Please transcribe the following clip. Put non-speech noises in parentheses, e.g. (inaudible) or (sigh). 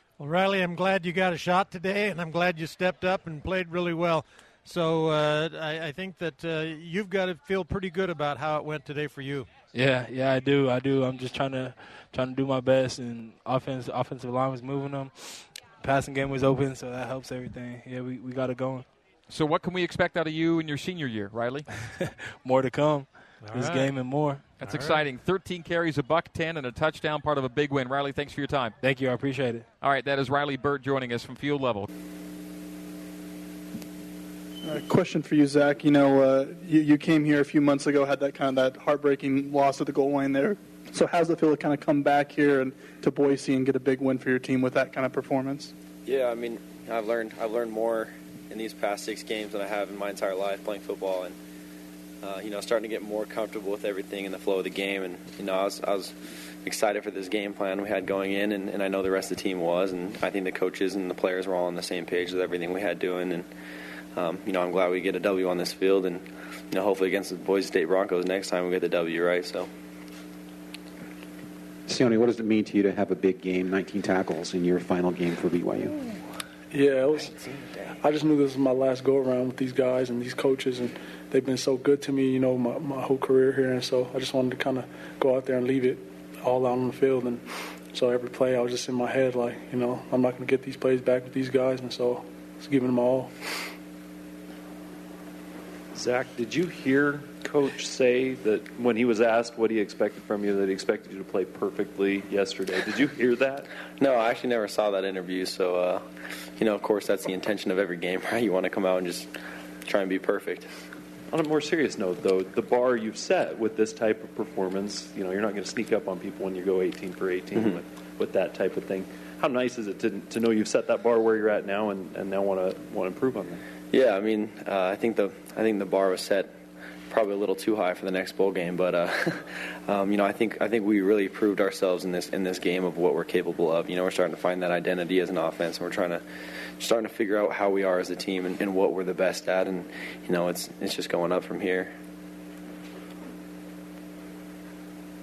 Well, Riley, I'm glad you got a shot today, and I'm glad you stepped up and played really well. So uh, I, I think that uh, you've got to feel pretty good about how it went today for you. Yeah, yeah, I do. I do. I'm just trying to trying to do my best, and offense offensive line was moving them. Passing game was open, so that helps everything. Yeah, we, we got it going. So, what can we expect out of you in your senior year, Riley? (laughs) More to come. All this right. game and more. That's All right. exciting. 13 carries, a buck 10, and a touchdown, part of a big win. Riley, thanks for your time. Thank you. I appreciate it. All right, that is Riley Burt joining us from field level. Uh, question for you, Zach. You know, uh, you, you, came here a few months ago, had that kind of that heartbreaking loss at the goal line there. So, how's it feel to kind of come back here and to Boise and get a big win for your team with that kind of performance? Yeah, I mean, I've learned I've learned more in these past six games than I have in my entire life playing football, and uh, you know, starting to get more comfortable with everything in the flow of the game. And you know, I was, I was excited for this game plan we had going in, and, and I know the rest of the team was, and I think the coaches and the players were all on the same page with everything we had doing. And um, you know, I'm glad we get a W on this field, and you know, hopefully against the Boise State Broncos next time we get the W right. So. Sione, what does it mean to you to have a big game, 19 tackles in your final game for BYU? Yeah, it was. I just knew this was my last go around with these guys and these coaches, and they've been so good to me, you know, my, my whole career here. And so I just wanted to kind of go out there and leave it all out on the field. And so every play, I was just in my head, like, you know, I'm not going to get these plays back with these guys. And so I was giving them all. Zach, did you hear Coach say that when he was asked what he expected from you, that he expected you to play perfectly yesterday? Did you hear that? No, I actually never saw that interview. So, uh, you know, of course, that's the intention of every game, (laughs) right? You want to come out and just try and be perfect. On a more serious note, though, the bar you've set with this type of performance, you know, you're not going to sneak up on people when you go 18 for 18 mm-hmm. with, with that type of thing. How nice is it to, to know you've set that bar where you're at now and, and now want to want to improve on that? Yeah, I mean, uh, I think the I think the bar was set probably a little too high for the next bowl game, but uh, (laughs) um, you know, I think I think we really proved ourselves in this in this game of what we're capable of. You know, we're starting to find that identity as an offense, and we're trying to starting to figure out how we are as a team and, and what we're the best at, and you know, it's it's just going up from here.